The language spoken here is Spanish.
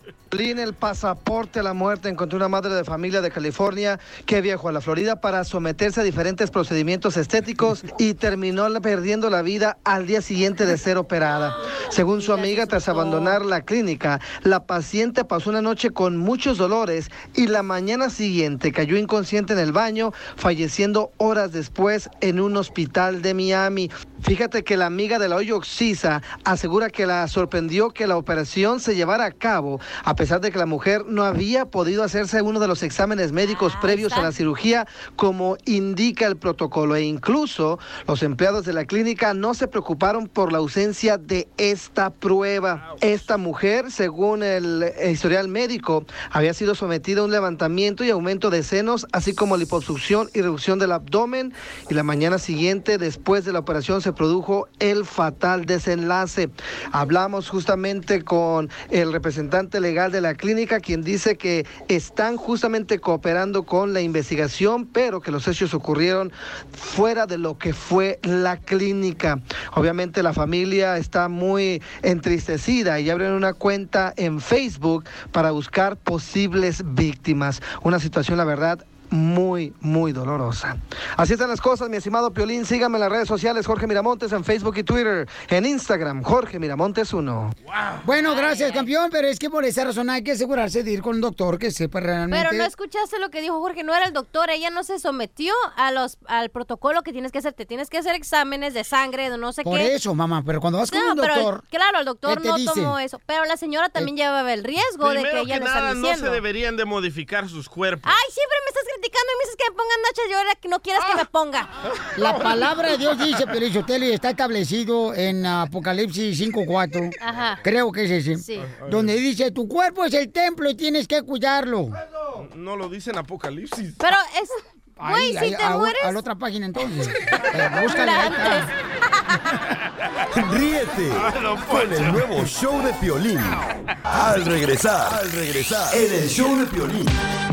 Lin, el pasaporte a la muerte, encontró una madre de familia de California que viajó a la Florida para someterse a diferentes procedimientos estéticos y terminó la- perdiendo la vida al día siguiente de ser operada. Según su amiga, tras abandonar la clínica, la paciente pasó una noche con muchos dolores y la mañana siguiente cayó inconsciente en el baño, falleciendo horas después en un hospital de Miami. Fíjate que la amiga de la hoyo Oxisa asegura que la sorprendió que la operación se llevara a cabo, a pesar de que la mujer no había podido hacerse uno de los exámenes médicos previos a la cirugía, como indica el protocolo. E incluso los empleados de la clínica no se preocuparon por la ausencia de esta prueba. Esta mujer, según el historial médico, había sido sometida a un levantamiento y aumento de senos, así como liposucción y reducción del abdomen. Y la mañana siguiente, después de la operación, se produjo el fatal desenlace. Hablamos justamente con el representante legal de la clínica, quien dice que están justamente cooperando con la investigación, pero que los hechos ocurrieron fuera de lo que fue la clínica. Obviamente la familia está muy entristecida y abren una cuenta en Facebook para buscar posibles víctimas. Una situación, la verdad, muy, muy dolorosa. Así están las cosas, mi estimado Piolín. Sígame en las redes sociales, Jorge Miramontes, en Facebook y Twitter. En Instagram, Jorge Miramontes 1. Bueno, gracias, campeón, pero es que por esa razón hay que asegurarse de ir con un doctor que sepa realmente. Pero no escuchaste lo que dijo Jorge, no era el doctor, ella no se sometió a los, al protocolo que tienes que hacer, te tienes que hacer exámenes de sangre, de no sé Por qué. eso, mamá, pero cuando vas con No, un pero el- doctor. claro, el doctor él te no dice. Eh, tomó eso, pero la señora también llevaba el riesgo de que Primero ella que le está nada, no se diciendo. deberían de modificar sus cuerpos. Ay, siempre me estás criticando y me dices que me pongan nachas, yo ahora que no quieras Ah. que me ponga. La palabra de Dios dice, Pelichotelo, y está establecido en Apocalipsis 5.4. Ah, Ajá. Creo que es ese. Sí. Ah, Donde dice, tu cuerpo es el templo y tienes que cuidarlo. No lo dicen Apocalipsis. Pero es... Ahí, Güey, si ahí, te a, mueres... a la otra página entonces. Pero búscale ahí está. Ríete con el nuevo show de Piolín. Al regresar, al regresar, en el show de Piolín.